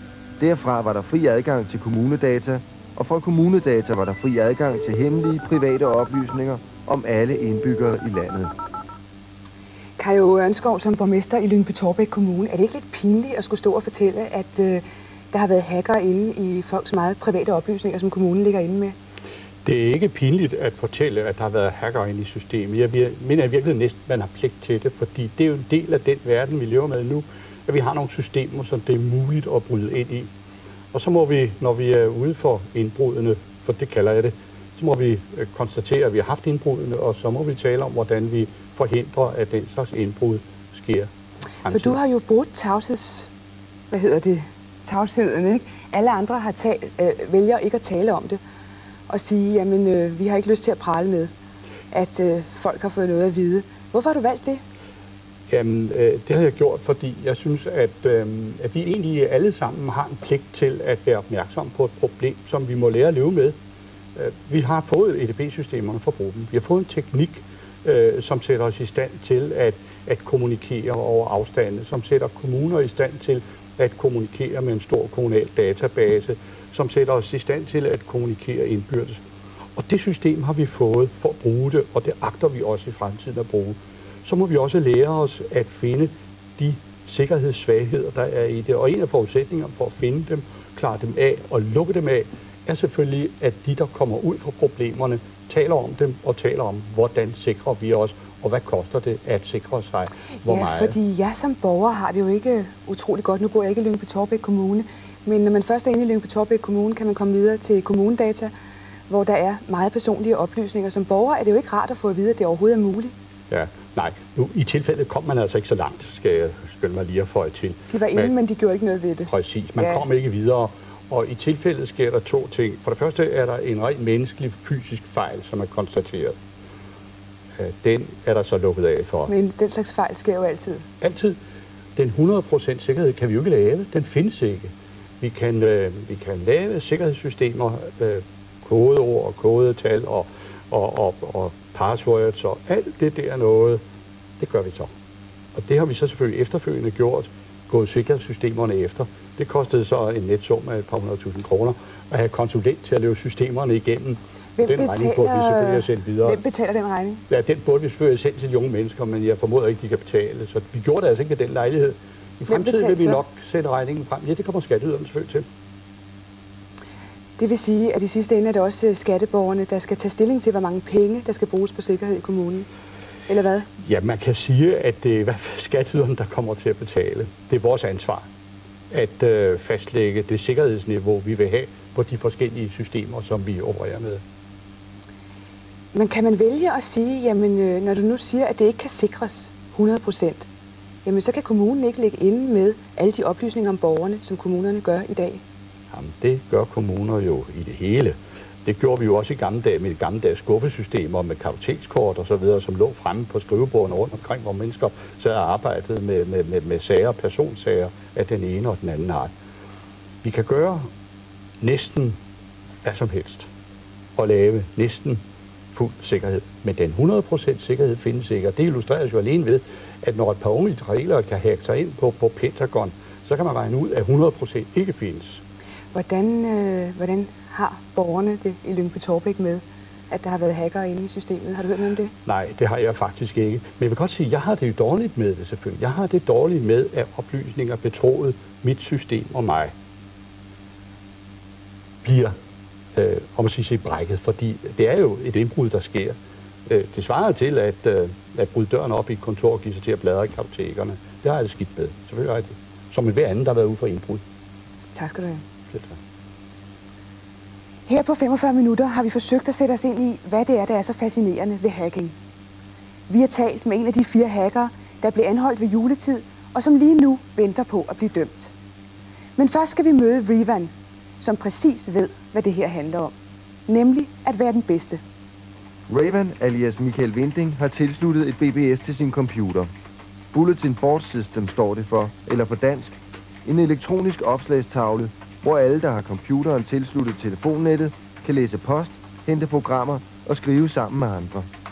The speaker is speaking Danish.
Derfra var der fri adgang til kommunedata, og fra kommunedata var der fri adgang til hemmelige private oplysninger om alle indbyggere i landet. Kajo Ørnskov, som borgmester i Lyngby Torbæk Kommune, er det ikke lidt pinligt at skulle stå og fortælle, at øh, der har været hacker inde i folks meget private oplysninger, som kommunen ligger inde med? Det er ikke pinligt at fortælle, at der har været hacker inde i systemet. Jeg mener i virkeligheden næsten, at man har pligt til det, fordi det er jo en del af den verden, vi lever med nu, at vi har nogle systemer, som det er muligt at bryde ind i. Og så må vi, når vi er ude for indbrudene, for det kalder jeg det, så må vi øh, konstatere, at vi har haft indbrudene, og så må vi tale om, hvordan vi forhindrer, at den slags indbrud sker. For du har jo brugt tavsheds... Hvad hedder det? Tavsheden, ikke? Alle andre har talt, øh, vælger ikke at tale om det og sige, jamen øh, vi har ikke lyst til at prale med, at øh, folk har fået noget at vide. Hvorfor har du valgt det? Jamen, øh, det har jeg gjort, fordi jeg synes, at, øh, at vi egentlig alle sammen har en pligt til at være opmærksom på et problem, som vi må lære at leve med. Øh, vi har fået EDB-systemerne for gruppen. Vi har fået en teknik, øh, som sætter os i stand til at, at kommunikere over afstande, som sætter kommuner i stand til at kommunikere med en stor kommunal database, som sætter os i stand til at kommunikere indbyrdes. Og det system har vi fået for at bruge det, og det agter vi også i fremtiden at bruge. Så må vi også lære os at finde de sikkerhedssvagheder, der er i det. Og en af forudsætningerne for at finde dem, klare dem af og lukke dem af, er selvfølgelig, at de, der kommer ud fra problemerne, taler om dem og taler om, hvordan sikrer vi os, og hvad koster det at sikre sig, hvor ja, meget. fordi jeg som borger har det jo ikke utrolig godt. Nu bor jeg ikke i Lyngby Torbæk Kommune, men når man først er inde i Lyngby Torbæk Kommune, kan man komme videre til kommunedata, hvor der er meget personlige oplysninger. Som borger er det jo ikke rart at få at vide, at det overhovedet er muligt. Ja, nej. Nu, I tilfældet kom man altså ikke så langt, skal jeg skynde mig lige at få til. De var inde, men, men de gjorde ikke noget ved det. Præcis. Man Ja. kom ikke videre. Og i tilfældet sker der to ting. For det første er der en rent menneskelig fysisk fejl, som er konstateret. Øh, Den er der så lukket af for. Men den slags fejl sker jo altid. Altid. Den 100% sikkerhed kan vi jo ikke lave. Den findes ikke. Vi kan, øh, vi kan lave sikkerhedssystemer, øh, kodeord og kodetal og, og, og, og passwords og alt det der noget, det gør vi så. Og det har vi så selvfølgelig efterfølgende gjort, gået sikkerhedssystemerne efter. Det kostede så en netsum af et par hundrede tusind kroner at have konsulent til at løbe systemerne igennem. Hvem den regning burde vi selvfølgelig have sendt videre. Hvem betaler den regning? Ja, den burde vi selvfølgelig have sendt til de unge mennesker, men jeg formoder ikke, de kan betale. Så vi gjorde det altså ikke ved den lejlighed. I fremtiden vil vi nok sætte regningen frem. Ja, det kommer skatteyderne selvfølgelig til. Det vil sige, at i sidste ende er det også øh, skatteborgerne, der skal tage stilling til, hvor mange penge, der skal bruges på sikkerhed i kommunen. Eller hvad? Ja, man kan sige, at det er i hvert fald skatteyderne, der kommer til at betale. Det er vores ansvar at øh, fastlægge det sikkerhedsniveau, vi vil have på de forskellige systemer, som vi opererer med. Men kan man vælge at sige, jamen øh, når du nu siger, at det ikke kan sikres 100 procent, jamen så kan kommunen ikke ligge inde med alle de oplysninger om borgerne, som kommunerne gør i dag. Jamen, det gør kommuner jo i det hele. Det gjorde vi jo også i gamle dage med gamle dages skuffesystemer med kartotekskort og så videre, som lå fremme på skrivebordene rundt omkring, hvor mennesker sad og arbejdede med, med, med, med sager, personsager af den ene og den anden art. Vi kan gøre næsten hvad som helst og lave næsten fuld sikkerhed. Men den 100% sikkerhed findes ikke, og det illustreres jo alene ved, at når et par unge israelere kan hacke sig ind på, på Pentagon, så kan man regne ud, at 100% ikke findes. Hvordan, øh, hvordan har borgerne det i Lyngby Torbæk med, at der har været hacker inde i systemet? Har du hørt noget om det? Nej, det har jeg faktisk ikke. Men jeg vil godt sige, at jeg har det jo dårligt med det selvfølgelig. Jeg har det dårligt med, at oplysninger betroet mit system og mig bliver, øh, om skal sige, brækket. Fordi det er jo et indbrud, der sker. Øh, det svarer til at, øh, at bryde døren op i et kontor og give sig til at bladre i kartotekerne. Det har jeg det skidt med. Selvfølgelig har jeg det. Som en hver anden, der har været ude for indbrud. Tak skal du have. Fedt, ja. Her på 45 minutter har vi forsøgt at sætte os ind i, hvad det er, der er så fascinerende ved hacking. Vi har talt med en af de fire hackere, der blev anholdt ved juletid, og som lige nu venter på at blive dømt. Men først skal vi møde Revan, som præcis ved, hvad det her handler om. Nemlig at være den bedste. Raven, alias Michael Winding, har tilsluttet et BBS til sin computer. Bulletin Board System står det for, eller på dansk, en elektronisk opslagstavle, hvor alle, der har computeren tilsluttet telefonnettet, kan læse post, hente programmer og skrive sammen med andre.